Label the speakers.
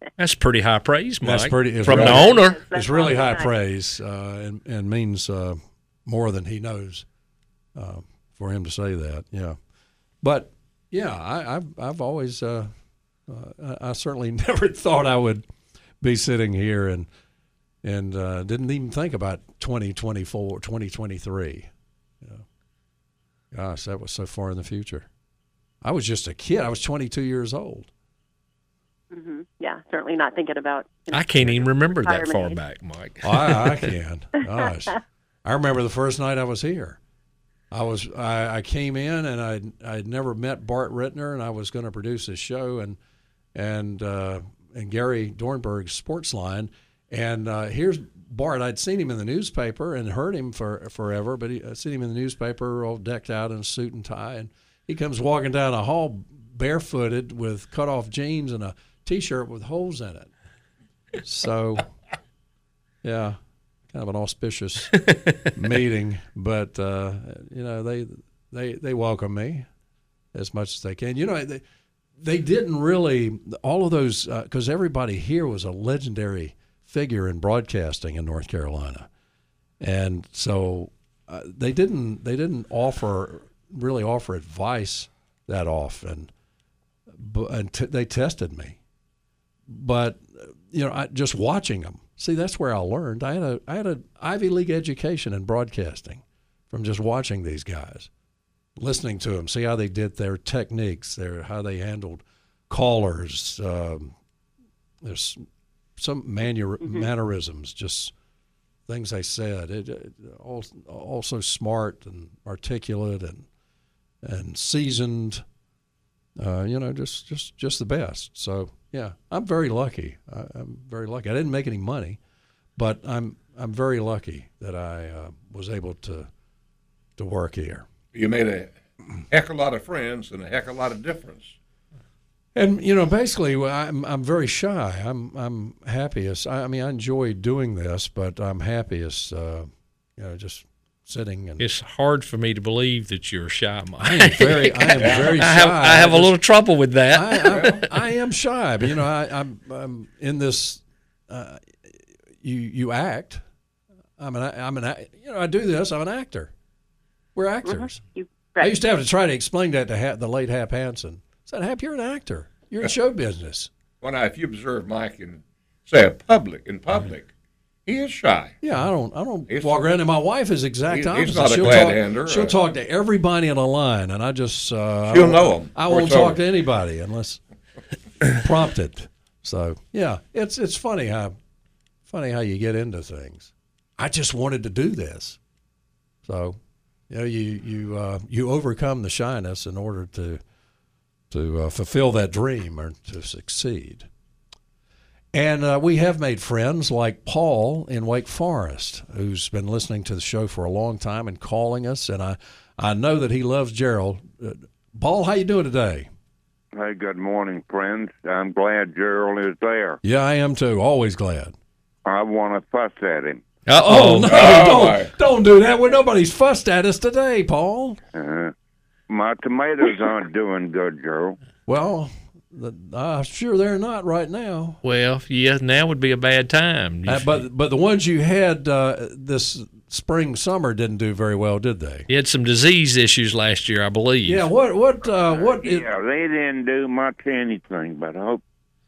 Speaker 1: That's pretty high praise, Mike.
Speaker 2: that's pretty it's
Speaker 1: from the
Speaker 2: really-
Speaker 1: owner.
Speaker 2: It's really high praise uh, and and means uh, more than he knows uh, for him to say that. Yeah, but yeah, I, I've I've always uh, uh, I I certainly never thought I would be sitting here and and uh, didn't even think about 2024, 2023. Yeah. Gosh, that was so far in the future. I was just a kid. I was 22 years old.
Speaker 3: hmm yeah, certainly not thinking about. you know,
Speaker 1: I can't even remember that
Speaker 3: retirement
Speaker 1: far
Speaker 3: age.
Speaker 1: back, Mike.
Speaker 2: Oh, I, I can. Gosh, I remember the first night I was here. I was I, I came in and I I'd never met Bart Rittner and I was going to produce his show and and uh, and Gary Dornberg's Sports Line and uh, here's Bart. I'd seen him in the newspaper and heard him for forever, but he, I'd seen him in the newspaper all decked out in a suit and tie and he comes walking down a hall barefooted with cut off jeans and a t-shirt with holes in it. So. Yeah, kind of an auspicious meeting, but uh, you know they they they welcome me as much as they can. You know they they didn't really all of those because everybody here was a legendary figure in broadcasting in North Carolina, and so uh, they didn't they didn't offer really offer advice that often, but and t- they tested me but uh, you know, I, just watching them. See, that's where I learned. I had a I had an Ivy League education in broadcasting from just watching these guys, listening to them, see how they did their techniques, their how they handled callers. Um, there's some manner, mannerisms, just things they said. It, it all all so smart and articulate and and seasoned. Uh, you know, just just just the best. So yeah, I'm very lucky. I, I'm very lucky. I didn't make any money, but I'm I'm very lucky that I uh, was able to to work here.
Speaker 4: You made a heck of a lot of friends and a heck of a lot of difference.
Speaker 2: And you know, basically, well, I'm I'm very shy. I'm I'm happiest. I, I mean, I enjoy doing this, but I'm happiest. Uh, you know, just sitting and
Speaker 1: It's hard for me to believe that you're shy, Mike.
Speaker 2: I am very, I am very shy.
Speaker 1: I have, I have a
Speaker 2: just-
Speaker 1: little trouble with that.
Speaker 2: I, I, I am shy, but you know, I, I'm, I'm in this. Uh, you you act. I'm an I'm an act- you know I do this. I'm an actor. We're actors.
Speaker 3: You-
Speaker 2: I used to have to try to explain that to ha- the late Hap Hansen. I said, Hap, you're an actor. You're in show business.
Speaker 4: Well, now, if you observe Mike in, say, a public, in public, he is shy.
Speaker 2: Yeah, I don't. I don't walk around. And my wife is exact
Speaker 4: He's-
Speaker 2: opposite.
Speaker 4: he's not a
Speaker 2: she'll
Speaker 4: glad
Speaker 2: talk,
Speaker 4: hander,
Speaker 2: She'll
Speaker 4: uh,
Speaker 2: talk to everybody in a line, and I just uh, I
Speaker 4: She'll
Speaker 2: won't-
Speaker 4: know 'em
Speaker 2: I
Speaker 4: before
Speaker 2: won't
Speaker 4: it's
Speaker 2: talk
Speaker 4: over.
Speaker 2: to anybody unless prompted. So yeah, it's it's funny how funny how you get into things. I just wanted to do this, so you know you you uh, you overcome the shyness in order to to uh, fulfill that dream or to succeed. And uh, we have made friends like Paul in Wake Forest, who's been listening to the show for a long time and calling us. And I, I know that he loves Gerald. Uh, Paul, how you doing today?
Speaker 5: Hey, good morning, friends. I'm glad Gerald is there.
Speaker 2: Yeah, I am too. Always glad.
Speaker 5: I want to fuss at him.
Speaker 2: oh no! don't, don't do that. Well, nobody's fussed at us today, Paul.
Speaker 5: Uh, my tomatoes aren't doing good, Gerald.
Speaker 2: Well, the, uh, sure they're not right now.
Speaker 1: Well, yeah, now would be a bad time. You
Speaker 2: Uh,
Speaker 1: should-
Speaker 2: but but the ones you had uh, this spring summer didn't do very well, did they?
Speaker 1: he had some disease issues last year, I believe.
Speaker 2: Yeah. What what uh, what? is-
Speaker 5: Yeah, they didn't do much anything, but I hope